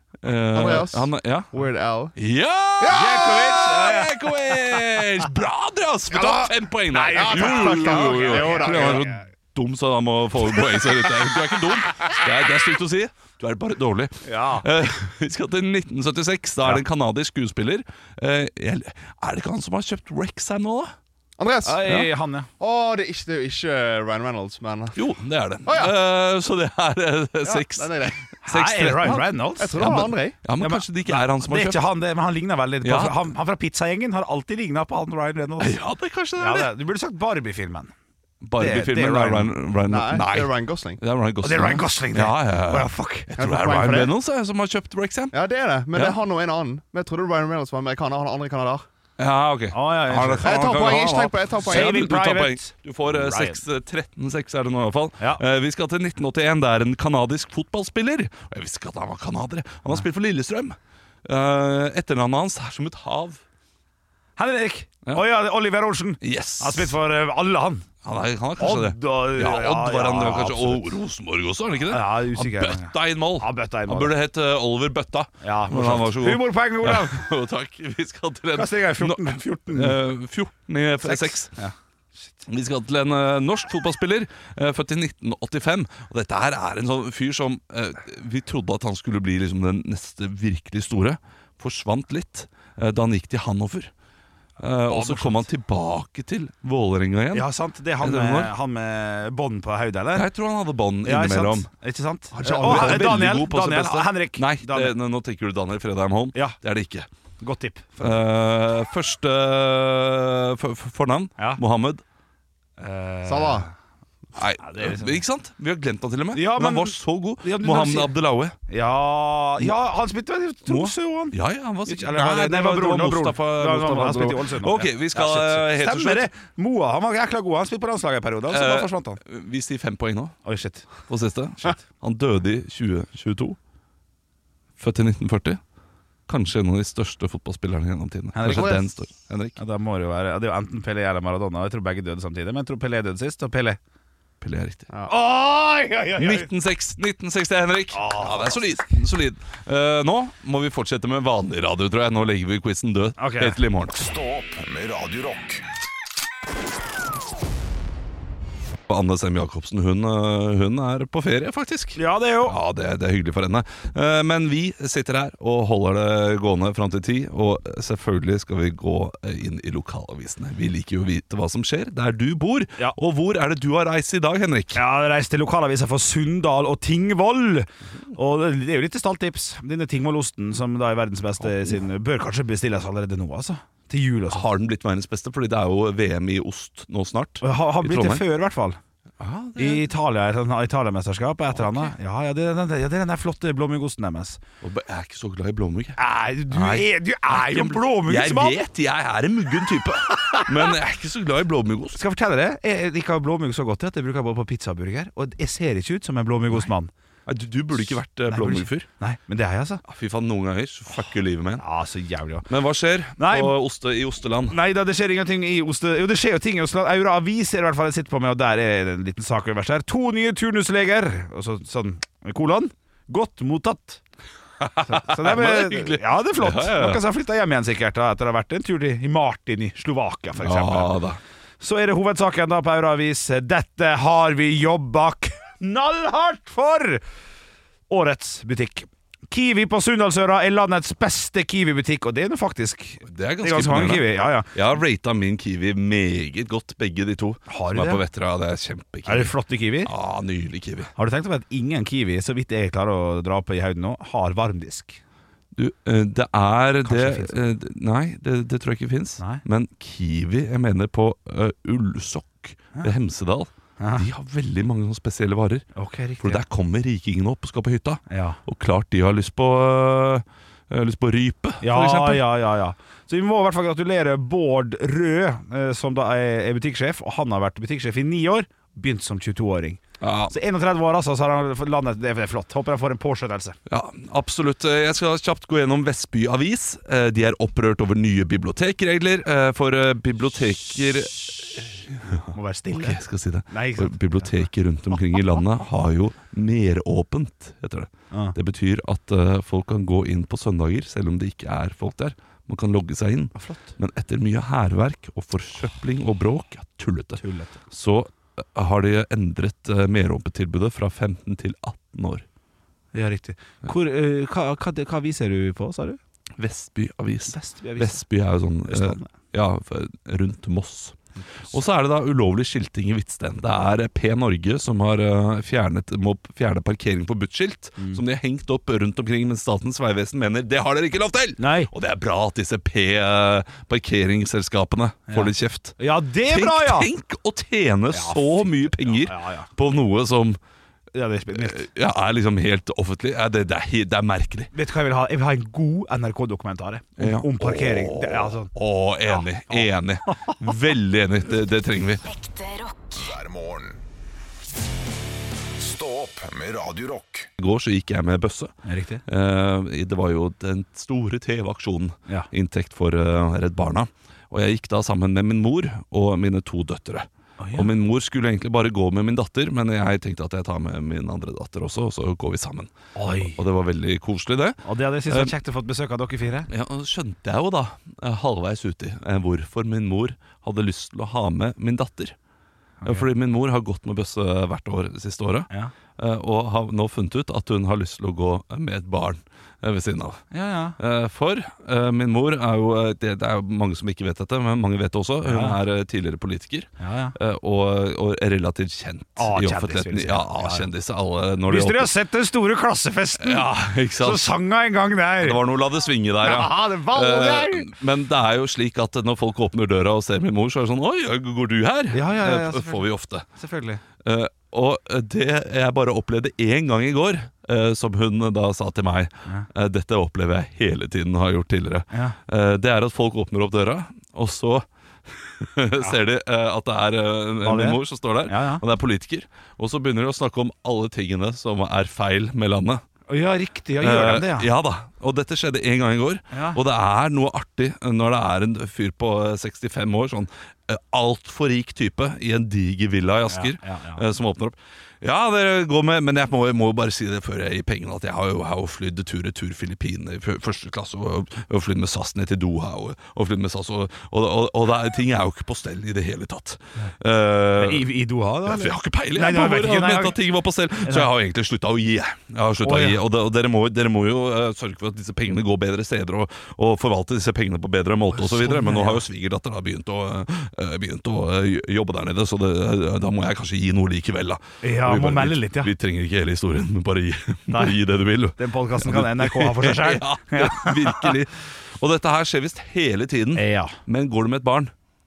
Eh, Andreas. han- ja. Weird Al. Ja! Jekovic! Ja, ja. Jekovic! Bra, Andreas! Vi tar fem poeng der. ja, takk, takk, takk. Jo, jo, jo, jo. Jo da, Fordi han jo er så dum, så han må få poeng. Så dette er- du er ikke dum. Det er, det er stygt å si. Du er bare dårlig. Eh, vi skal til 1976. Da er det en kanadisk skuespiller. Eh, jeg- er det ikke han som har kjøpt Rexham nå, da? Andreas. Ei, Ja. han, ja. Å, det er ikke, det er jo ikke Ryan Reynolds, men Jo, det er det. Eh, så det er eh, seks. den er grei. seks- Nei, Ryan Han- Reynolds? Jeg tror Ja, det var men- Andrei. Ja, men Ja, men- kanskje det ikke er han som har Det er kjøpt. ikke han, det, men han ligner veldig på Ja. han, han fra pizzagjengen har alltid ligna på han Ryan Reynolds. Ja, det kanskje det Ja, er det. det, du burde sagt Barbie-filmen. Det- det Barbie-filmen er er Ryan- Ryan, Ryan Nei, det er Ryan Gosling. Det er Ryan Og Gosling. det er Ryan Gosling, det. Ja, ja, ja. Å, ja, fuck. Jeg Er det tror det er poeng for Ryan det? Reynolds jeg, som har kjøpt Rexham. Ja, det er det. Men Ja. det er han og en annen. Men jeg trodde Ryan Reynolds var amerikaner. Han er andre kanadier. Ja, ok. ja, jeg Han skjønner. er- Jeg tar han kan- poeng, ikke han- tenk på det, jeg tar poeng. Ja, du- Saving du tar Private poeng. Du får eh, Ryan. seks, eh, 13-6 er det nå i hvert fall. Ja. Eh, vi skal til 1981. Det er en kanadisk fotballspiller. Og Jeg visste ikke at han var kanadier. Han har spilt for Lillestrøm. Eh, etternavnet hans er som et hav. Henrik! Å ja, det er Oliver Olsen. Yes. Han har spilt for eh, alle, han. Han er, han er kanskje Odd det. og- ja, Odd var ja, han det ja, var kanskje. Og absolutt. Rosenborg også, er det ikke det? Ja, jeg er usikker. han bøtta inn mål. Han bøtta inn Han mål. burde hett eh, Oliver Bøtta. Ja, men han var så god. Humorpoeng, Olav! Ja, jo, takk. Vi skal til en Hva steg jeg? 14? 14. Eh, 14 i f- 6. Vi skal til en eh, norsk fotballspiller, eh, født i 1985. Og dette her er en sånn fyr som eh, Vi trodde at han skulle bli liksom den neste virkelig store. Forsvant litt eh, da han gikk til Hannover. Eh, og så kom han tilbake til Vålerenga igjen. Ja, sant. Det er han Er det med, noe? han med bånd på hodet, eller? Jeg tror han hadde Ja, bånd ikke sant? innimellom. Ikke sant? Han er Eh, ikke aldri- og, han eh, er veldig Daniel, god på sitt Daniel, beste. Henrik. Nei, Daniel. Det, nå tenker du Daniel Fredheim Holm. Ja. Det er det ikke. Godt tipp. Eh, første eh, for, for- fornavn Mohammed. Eh, Salah. Nei, det er liksom- Ikke sant? Vi har glemt han til og med. Ja, men, men- han var så god. Ja, men du- Mohammed du- Abdelawi. Ja, ja han spilte vel i Tromsø, jo, han. Ja, ja, han var Ikke- sikkert eller var det- nei, var broren, var broren. Mustafa, Det var- Mustafa Han spilte i Abdelawi. Ålesund. Ok, vi skal Ja, shit, eh, shit. helt til Stemmer slutt det! Moa han var jækla god. Han spilte på landslaget en periode, og så Eh, bare forsvant han. Vi sier fem poeng nå Oi, shit. på siste. Han døde i 2022. Født i 1940. Kanskje en av de største fotballspillerne gjennom tidene. Henrik. Kanskje den står Henrik. Ja, det, må det jo være. det er jo enten Pelé eller Maradona. Jeg tror begge døde samtidig. Men jeg tror Pelé døde sist, og Pelé Pelé er riktig. Oi, oi, oi, oi. 1906, 1960, Henrik. Ah. Ja, det er solid. solid. Eh, nå må vi fortsette med vanlig radio, tror jeg. Nå legger vi quizen død Ok. helt til i morgen. Stå opp med Radio Rock. Og Anne Sem Jacobsen hun, øh, hun er på ferie, faktisk. Ja, det er jo Ja, det, det er hyggelig for henne. Eh, Men vi sitter her og holder det gående fram til ti. Og selvfølgelig skal vi gå eh, inn i lokalavisene. Vi liker jo å vite hva som skjer der du bor. Og hvor er det du har reist i dag, Henrik? Ja, jeg reiste til lokalaviser for Sunndal og Tingvoll. Og det er jo litt stolt tips. Denne Tingvollosten, som da er verdens beste sin, bør kanskje bestilles allerede nå, altså. Til jul og sånn. Har den blitt verdens beste? Fordi det er jo VM i ost nå snart. Har, har i blitt det Trondheim. før, i hvert fall. I Italia, et eller annet Italiamesterskap et eller annet. Ja, ja, det, er den- ja, det er den der flotte blåmuggosten deres. Jeg er ikke så glad i blåmugg. Nei, du er, du er jo en Jeg blåmuggsmann! vet, jeg er en muggen type. Men jeg er ikke så glad i blåmuggost. Skal jeg fortelle deg, jeg liker blåmugg så godt at jeg bruker det både på pizza og burger. Og jeg ser ikke ut som en blåmuggostmann. Du, du burde ikke vært eh, Nei, burde ikke. blåmuggfyr. Ah, Nei, men det er jeg, altså. Fy faen, noen ganger så fucker livet med en. Ja, så jævlig også. Men hva skjer Nei. på oste, i osteland? Nei da, det skjer ingenting i Oste... Jo, det skjer jo ting i Oslo. Aura Avis er det i hvert fall jeg sitter på med, og der er det en liten sak øverst her. To nye turnusleger! Og så sånn kolon. Godt mottatt. Så, så det, er, Men det er hyggelig. ja, det er flott. Ja, ja, ja. Noen som har flytta hjem igjen, sikkert, da, etter å ha vært en tur til i Martin i Slovakia, f.eks. Ja da. Så er det hovedsaken da på Aura Avis. Dette har vi jobba knallhardt for! Årets butikk. Kiwi på Sunndalsøra er landets beste Kiwi-butikk, og det er det faktisk. Det er ganske, mange imponerende. Kiwi. Ja, ja. Jeg har rata min Kiwi meget godt, begge de to. Har du som er det? på Vettra. Det er kjempekiwi. Er det flotte kiwier? Ja, nydelig Kiwi. Har du tenkt over at ingen kiwi, så vidt jeg klarer å dra på i høyden nå, har varmdisk? Du, eh, det er det, det finnes. eh, d- Nei, det, det tror jeg ikke fins. Men Kiwi, jeg mener på eh, Ullsokk ved Hemsedal. De har veldig mange sånne spesielle varer. Ok, riktig. For der kommer rikingene opp og skal på hytta. Ja. Og klart de har lyst på eh, eh, Lyst på rype, Ja, for eksempel. ja, ja, ja. Så vi må i hvert fall gratulere Bård Rød, eh, som da er er butikksjef. Og han har vært butikksjef i ni år, begynt som 22-åring. Så 31 år, altså, så har han fått landet Det er flott. Håper han får en påskjøttelse. Ja, absolutt. Eh, Jeg skal kjapt gå gjennom Vestby Avis. Eh, De er opprørt over nye bibliotekregler. eh, For eh, biblioteker Må være stille. Ok, jeg skal si det. Nei, ikke For sant. biblioteket rundt omkring i landet har jo meråpent, heter det. Ja. Det betyr at eh, folk kan gå inn på søndager, selv om det ikke er folk der. Man kan logge seg inn. Men etter mye hærverk og forsøpling og bråk, ja, tullete, så eh, har de endret eh, meråpent-tilbudet fra 15 til 18 år. Ja, riktig. Hvor, eh, hva, hva, hva viser du på, sa du? Vestby Avis. Vestby Avis. Vestby er jo sånn Østlandet. eh, Ja, f- rundt Moss. Og så er det da ulovlig skilting i Hvitsten. Det er eh, P Norge som har eh, fjernet, må p- fjerne parkering på buttskilt, Mm. som de har hengt opp rundt omkring, men Statens vegvesen mener det har dere ikke lov til! Og det er bra at disse P-parkeringsselskapene får litt kjeft. Ja, det er tenk, bra, ja! Tenk å tjene så mye penger på noe som ja, det er, ja, er liksom helt offentlig. Ja, det, det, er, he- det er merkelig. Vet du hva jeg vil ha? Jeg vil ha en god NRK-dokumentar jeg. om, Ja. om parkering. Det, er altså, Å, enig. Enig. Veldig enig. Det, det trenger vi. hver morgen. Stå opp med Radio Rock. I går så gikk jeg med bøsse. Riktig. Eh, det var jo den store TV-aksjonen. Ja. Inntekt for eh, Redd Barna. Og jeg gikk da sammen med min mor og mine to døtre. Og min mor skulle egentlig bare gå med min datter, men jeg tenkte at jeg tar med min andre datter også, og så går vi sammen. Oi. Og det var veldig koselig, det. og det hadde jeg syntes Eh, vært kjekt å få besøk av dere fire. Ja, og skjønte jeg jo da, eh, halvveis uti, eh, hvorfor min mor hadde lyst til å ha med min datter. Eh, Fordi min mor har gått med bøsse hvert år det siste året, Ja. eh, og har nå funnet ut at hun har lyst til å gå med et barn eh, ved siden av. Ja, Eh, For eh, min mor er jo eh, det, det er jo mange som ikke vet dette, men mange vet det også. Hun Ja. er eh, tidligere politiker. Ja, ja. eh, Og, og er relativt kjent Ah, kjendis, i vil offentligheten. jeg si. Ja, Ja, ja. kjendis. Alle når de Hvis dere åpner- har sett den store klassefesten, Ja, ikke sant? så sang hun en gang der. Det var noe la det svinge der, ja. Ja, det var noe Eh, der. Men det er jo slik at når folk åpner døra og ser min mor, så er det sånn Oi, går du her? Ja, ja, ja, ja, Eh, Får vi ofte. Selvfølgelig. Eh, og det jeg bare opplevde én gang i går, eh, som hun da sa til meg eh, Dette opplever jeg hele tiden og har gjort tidligere. Ja. Eh, det er at folk åpner opp døra, og så ser de eh, at det er eh, Hva det min er? mor som står der, Ja, ja. og det er politiker. Og så begynner de å snakke om alle tingene som er feil med landet. Å, Ja, riktig. Ja, gjør de det, Eh, ja? da. Og dette skjedde en gang i går. Ja. Og det er noe artig når det er en fyr på eh, 65 år, sånn eh, altfor rik type, i en diger villa i Asker, Ja, ja, eh, som åpner opp. Ja, det går med, men jeg må, jeg må jo bare si det før jeg gir pengene, at jeg har jo, har jo flydd tur-retur Filippinene i fø- første klasse, og, og flydd med SAS ned til Doha, og, og flydd med SAS, og, og, og, og det er, ting er jo ikke på stell i det hele tatt. Eh, I, I Doha, da? eller? jeg har ikke peiling Nei, jeg nei, på jeg vet hvor ikke. han Nei, jeg- mente at ting var på selv. Så jeg har egentlig slutta å gi. Jeg har sluttet Å, ja. å gi Og, det, og dere, må, dere må jo eh, sørge for at disse pengene går bedre steder, og, og forvalte disse pengene på bedre måte osv. Sånn, videre Men nå ja. har jo svigerdatter da begynt å, eh, begynt å eh, jobbe der nede, så det, eh, da må jeg kanskje gi noe likevel, da. Ja, Og vi må bare- melde litt, ja. Vi trenger ikke hele historien, men bare gi, bare gi det du vil. du. Den podkasten kan NRK ha for seg selv ja, det- virkelig. Og dette her skjer visst hele tiden. Men går du med et barn,